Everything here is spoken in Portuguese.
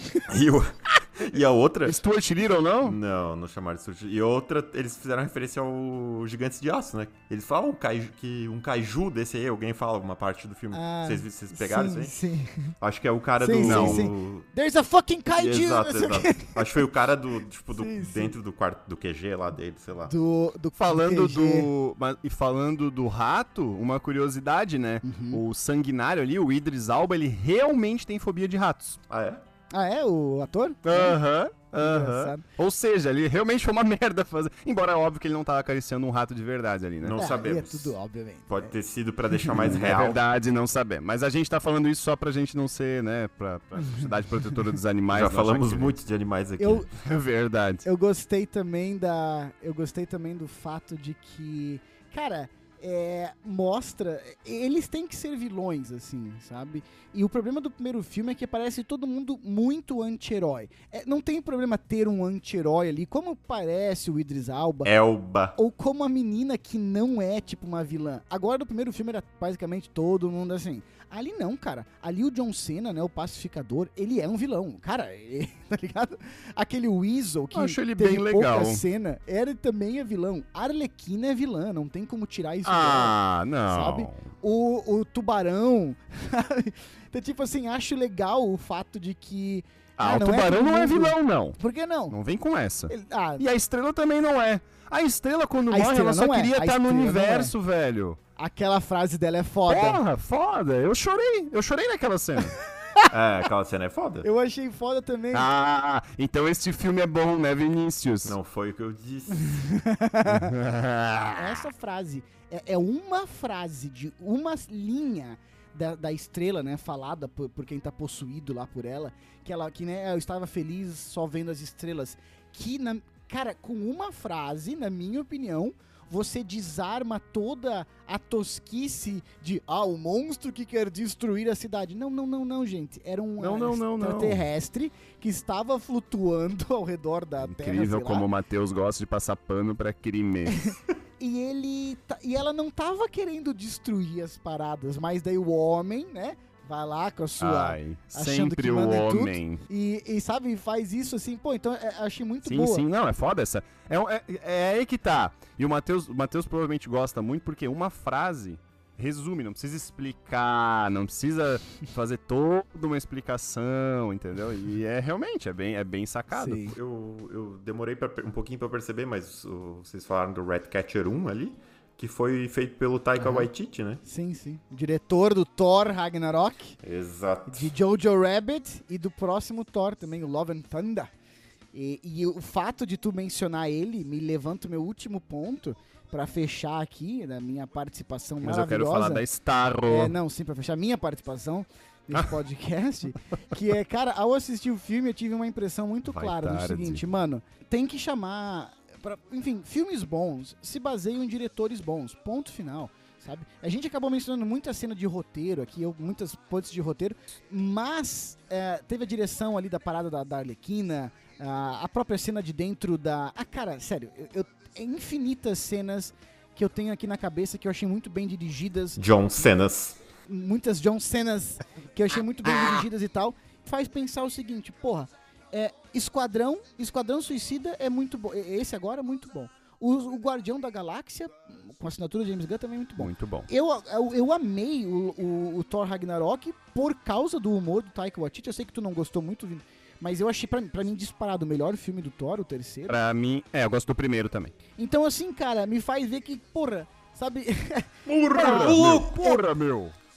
e, o- e a outra... Stuart Little, não? Não, não chamaram de surge. E outra, eles fizeram referência ao Gigantes de Aço, né? Eles falam caju- que um caju desse aí, alguém fala uma parte do filme. Ah, Vocês vocês pegaram sim, isso Sim. aí? Acho que é o cara Sim, do... sim, não, sim. There's a fucking kaiju. Exato, não sei o exato. quê. Acho que foi o cara do, tipo, do, Sim, sim. dentro do quarto, do QG lá dele, sei lá. Do, do Falando QG. do. mas- E falando do rato, uma curiosidade, né? O sanguinário ali, o Idris Alba, ele realmente tem fobia de ratos. Ah, é? Ah, é? O ator? Aham. Engraçado. Ou seja, ele realmente foi uma merda fazer. Embora é óbvio que ele não tava acariciando um rato de verdade ali, né? Não Ah, sabemos. aí É tudo, obviamente. Pode ter sido pra deixar mais É real. verdade, não sabemos. Mas a gente tá falando isso só pra gente não ser, né? Pra, pra Sociedade Protetora dos Animais. Já não achar falamos que- muito de animais aqui. Eu, É verdade. Eu gostei também da. Eu gostei também do fato de que. Cara, é, mostra. Eles têm que ser vilões, assim, sabe? E o problema do primeiro filme é que parece todo mundo muito anti-herói. É, não tem problema ter um anti-herói ali, como parece o Idris Alba. Elba. Ou como a menina que não é, tipo, uma vilã. Agora, no primeiro filme, era basicamente todo mundo assim. Ali não, cara. Ali o John Cena, né, o pacificador, ele é um vilão. Cara, ele- tá ligado? Aquele Weasel, que Eu acho ele teve bem legal. pouca cena, era também é vilão. Arlequina é vilã, não tem como tirar isso dela. Ah, não. Sabe? O, o Tubarão, sabe? Então, tipo assim, acho legal o fato de que... Ah, o não é tubarão todo não é mundo. vilão, não. Por que não? Não vem com essa. Ele- ah, E a estrela também não é. A estrela, quando A morre, estrela ela só não é. queria A estar no estrela não universo, velho. aquela frase dela é foda. Porra, foda. Eu chorei. Eu chorei naquela cena. É, aquela cena é foda. Eu achei foda também. ah, então esse filme é bom, né, Vinícius? Não foi o que eu disse. essa frase é, é uma frase de uma linha da, da estrela, né? Falada por, por quem tá possuído lá por ela. Que ela, que né, eu estava feliz só vendo as estrelas. Que, na, cara, com uma frase, na minha opinião, você desarma toda a tosquice de, ah, o monstro que quer destruir a cidade. Não, não, não, não, gente. Era um Não, não, não, não. extraterrestre que estava flutuando ao redor da Terra. Incrível sei lá. como o Matheus gosta de passar pano pra crime. E ele. ta- E ela não tava querendo destruir as paradas, mas daí o homem, né? Vai lá com a sua. Ai, Achando sempre que o manda em tudo. homem. E, e, sabe, faz isso assim, pô, então é, achei muito Sim, boa. sim, não, é foda essa. É, um- é, é aí que tá. E o Matheus o Matheus provavelmente gosta muito porque uma frase resume, não precisa explicar, não precisa fazer toda uma explicação, entendeu? E é realmente, é bem, é bem sacado. Sim. Eu, eu demorei pra per- um pouquinho pra perceber, mas o- vocês falaram do Red Catcher 1 ali, que foi feito pelo Taika Waititi, né? Sim, sim. Diretor do Thor Ragnarok, Exato. de Jojo Rabbit e do próximo Thor também, o Love and Thunder. E, e o fato de tu mencionar ele me levanta o meu último ponto pra fechar aqui, da minha participação Mas eu maravilhosa. quero falar da Starro. É, não, sim, pra fechar minha participação nesse podcast, que é, cara, ao assistir o filme eu tive uma impressão muito Vai clara do tarde. seguinte, mano, tem que chamar, pra- enfim, filmes bons se baseiam em diretores bons, ponto final. Sabe? A gente acabou mencionando muita cena de roteiro aqui, eu- muitas pontes de roteiro, mas é, teve a direção ali da parada da, da Arlequina, a, a própria cena de dentro da. Ah, cara, sério, eu, eu- é infinitas cenas que eu tenho aqui na cabeça que eu achei muito bem dirigidas, John Cenas. muitas John Cenas que eu achei muito bem dirigidas e tal, faz pensar o seguinte, porra, é, Esquadrão, Esquadrão Suicida é muito bom, e- esse agora é muito bom. O, o Guardião da Galáxia, com a assinatura de James Gunn, também é muito bom. Muito bom. Eu, eu, eu amei o, o, o Thor Ragnarok por causa do humor do Taika Waititi. Eu sei que tu não gostou muito, Vini, mas eu achei, pra, mim- pra mim, disparado o melhor filme do Thor, o terceiro. Pra mim, é, eu gosto do primeiro também. Então, assim, cara, me faz ver que, porra, sabe, Porra, meu, louco! porra, meu!